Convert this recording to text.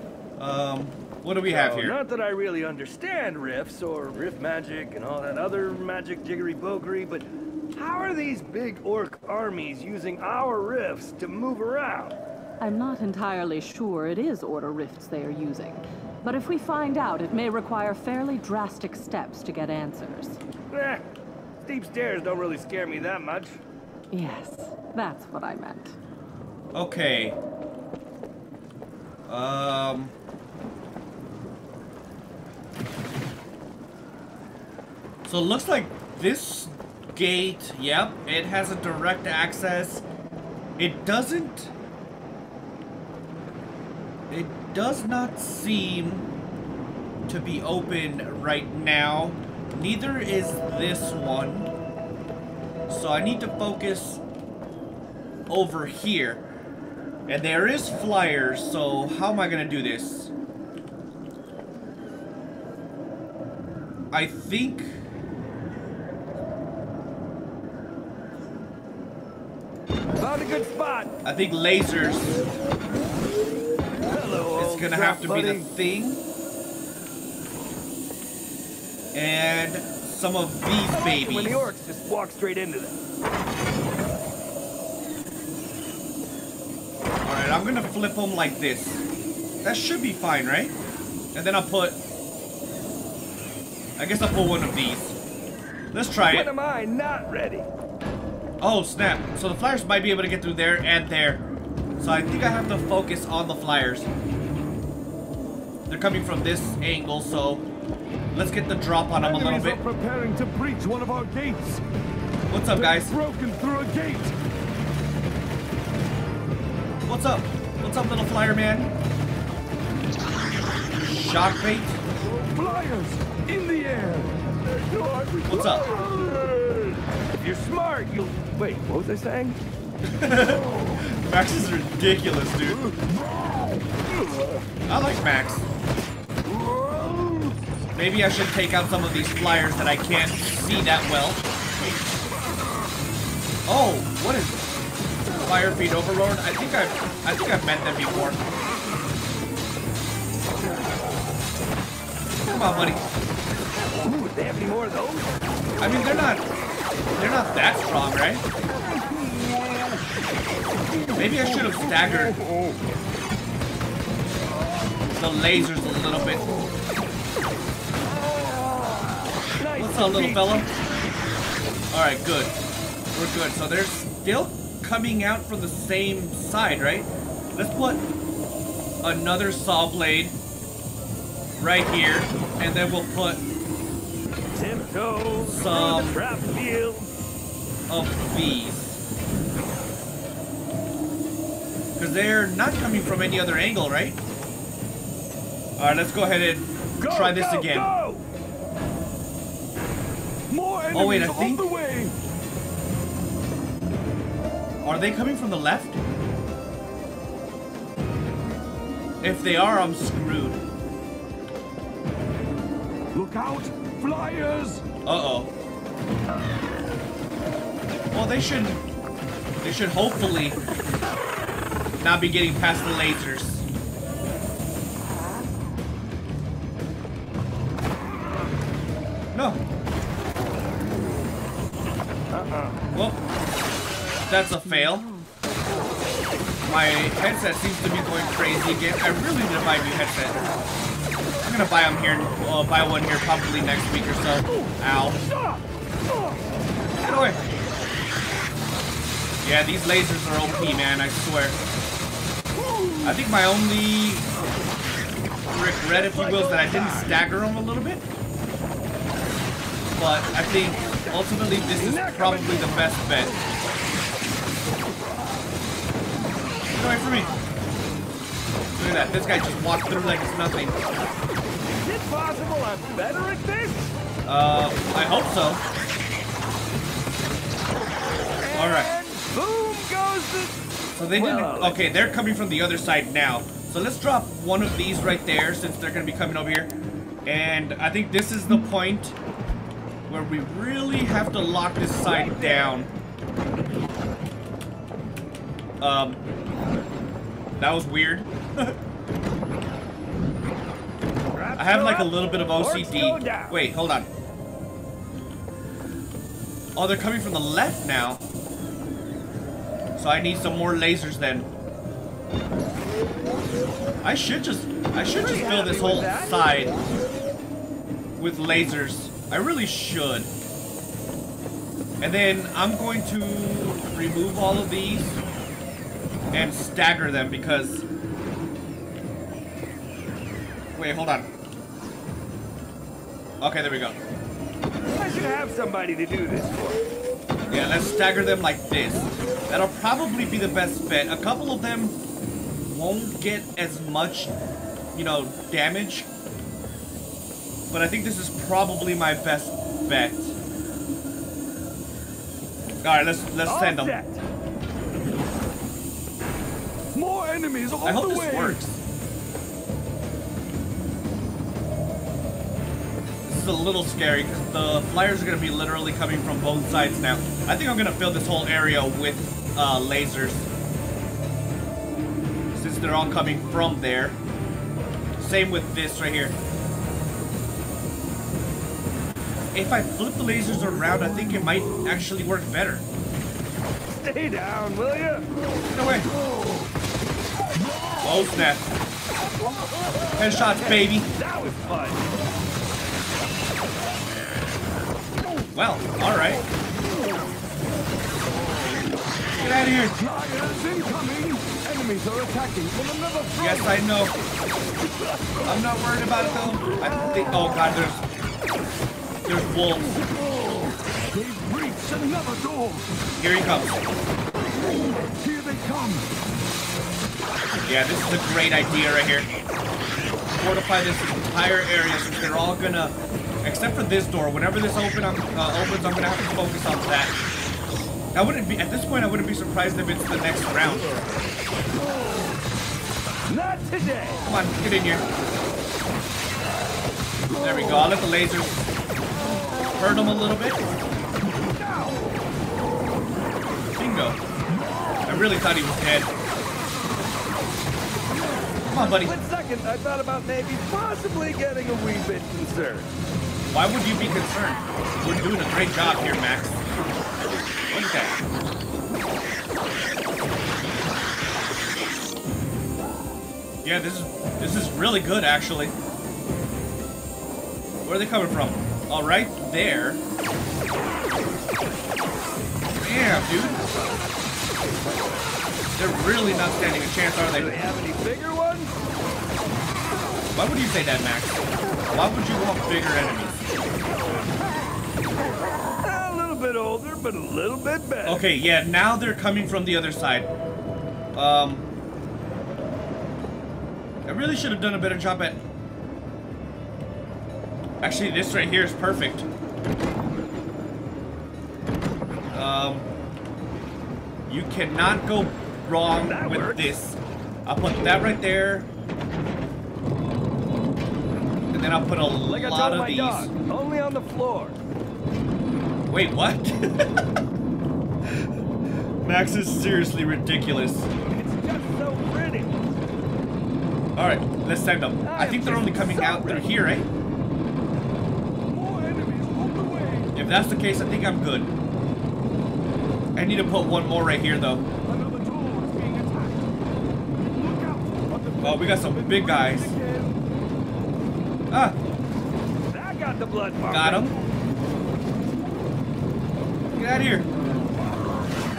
Um, what do we have here? Not that I really understand rifts or rift magic and all that other magic jiggery bogery, but how are these big orc armies using our rifts to move around? I'm not entirely sure it is Order rifts they are using. But if we find out, it may require fairly drastic steps to get answers. Eh, steep stairs don't really scare me that much. Yes, that's what I meant. Okay. Um... So it looks like this gate, yep, it has a direct access. It doesn't... It does not seem to be open right now. Neither is this one. So I need to focus over here. And there is flyers, so how am I going to do this? I think... Found a good spot. I think lasers Hello, is gonna have to be the thing. And some of these When babies. the orcs just walk straight into them. Alright, I'm gonna flip them like this. That should be fine, right? And then I'll put... I guess I'll put one of these. Let's try When it. am I not ready? Oh, snap. So the flyers might be able to get through there and there. So I think I have to focus on the flyers. They're coming from this angle, so let's get the drop on them a little bit. preparing to breach one of our gates. What's up, guys? broken through a gate. What's up? What's up, little flyer man? Shock bait? Flyers in the air. What's up? If you're smart, you'll... Wait, what was I saying? Max is ridiculous, dude. I like Max. Maybe I should take out some of these flyers that I can't see that well. Oh, what is Fire Feed Overlord? I think I've I think I've met them before. Come on, buddy. Ooh, do they have any more of those? I mean, they're not they're not that strong, right? Maybe I should have staggered the lasers a little bit. What's up, little fella? Alright, good. We're good. So they're still coming out from the same side, right? Let's put another saw blade right here, and then we'll put Some- of these. Because they're not coming from any other angle, right? Alright, let's go ahead and Go, try this go, again. Go! More oh, enemies Oh, wait, I think- the way. Are they coming from the left? If they are, I'm screwed. Look out, flyers. Uh-oh. Well, they should... They should hopefully not be getting past the lasers. No. Uh-uh. Well, that's a fail. My headset seems to be going crazy again. I really need to buy a new headset. I'm gonna buy them here, uh, buy one here probably next week or so. Ow. Get away. Yeah, these lasers are OP, man, I swear. I think my only regret, if you will, is that I didn't stagger them a little bit. But I think ultimately this is probably the best bet. Get away from me. Look at that, this guy just walked through like it's nothing. Is it possible I'm better at this? Uh, I hope so. Alright. Boom goes the... So they didn't. Okay, they're coming from the other side now. So let's drop one of these right there since they're going to be coming over here. And I think this is the point where we really have to lock this side down. Um, that was weird. I have like a little bit of OCD. Wait, hold on. Oh, they're coming from the left now. So I need some more lasers then. I should just, I should just fill this whole side with lasers. I really should. And then I'm going to remove all of these and stagger them because... Wait, hold on. Okay, there we go. I should have somebody to do this for. Yeah, let's stagger them like this. That'll probably be the best bet. A couple of them won't get as much, you know, damage. But I think this is probably my best bet. Alright, let's let's All send them. set. More enemies on I hope the this way. works. This is a little scary because the flyers are going to be literally coming from both sides now. I think I'm going to fill this whole area with uh, lasers. Since they're all coming from there. Same with this right here. If I flip the lasers around, I think it might actually work better. Stay down, will you? No way. Oh snap. Headshots, baby. That was fun. Well, alright. Get out of here. Flyers incoming. Enemies are attacking from another front. Yes, I know. I'm not worried about it though. I think. Oh god, there's. There's wolves. They've reached another door. Here he comes. Here they come. Yeah, this is a great idea right here. Fortify this entire area since they're all gonna. Except for this door. Whenever this open, I'm, uh, opens, I'm gonna have to focus on that. I wouldn't be at this point. I wouldn't be surprised if it's the next round. Not today. Come on, get in here. There we go. I'll let the lasers hurt him a little bit. Bingo. I really thought he was dead. Come on, buddy. Split second, I thought about maybe possibly getting a wee bit concerned. Why would you be concerned? We're doing a great job here, Max. Look at that. Yeah, this is this is really good actually. Where are they coming from? All right, there. Damn, dude. They're really not standing a chance, are they? Do they have any bigger ones? Why would you say that, Max? Why would you want bigger enemies? A little bit older, but a little bit better. Okay, yeah, now they're coming from the other side. Um, I really should have done a better job at... Actually, this right here is perfect. Um, you cannot go wrong That with works. this. I'll put that right there. And then I'll put a Like I lot of these. dog, only on the floor. Wait, what? Max is seriously ridiculous. It's just so pretty. Alright, let's send them. I think they're only coming out through here, eh? More enemies on the way. If that's the case, I think I'm good. I need to put one more right here, though. Oh, we got some big guys. Ah, got the blood got him. Get out of here.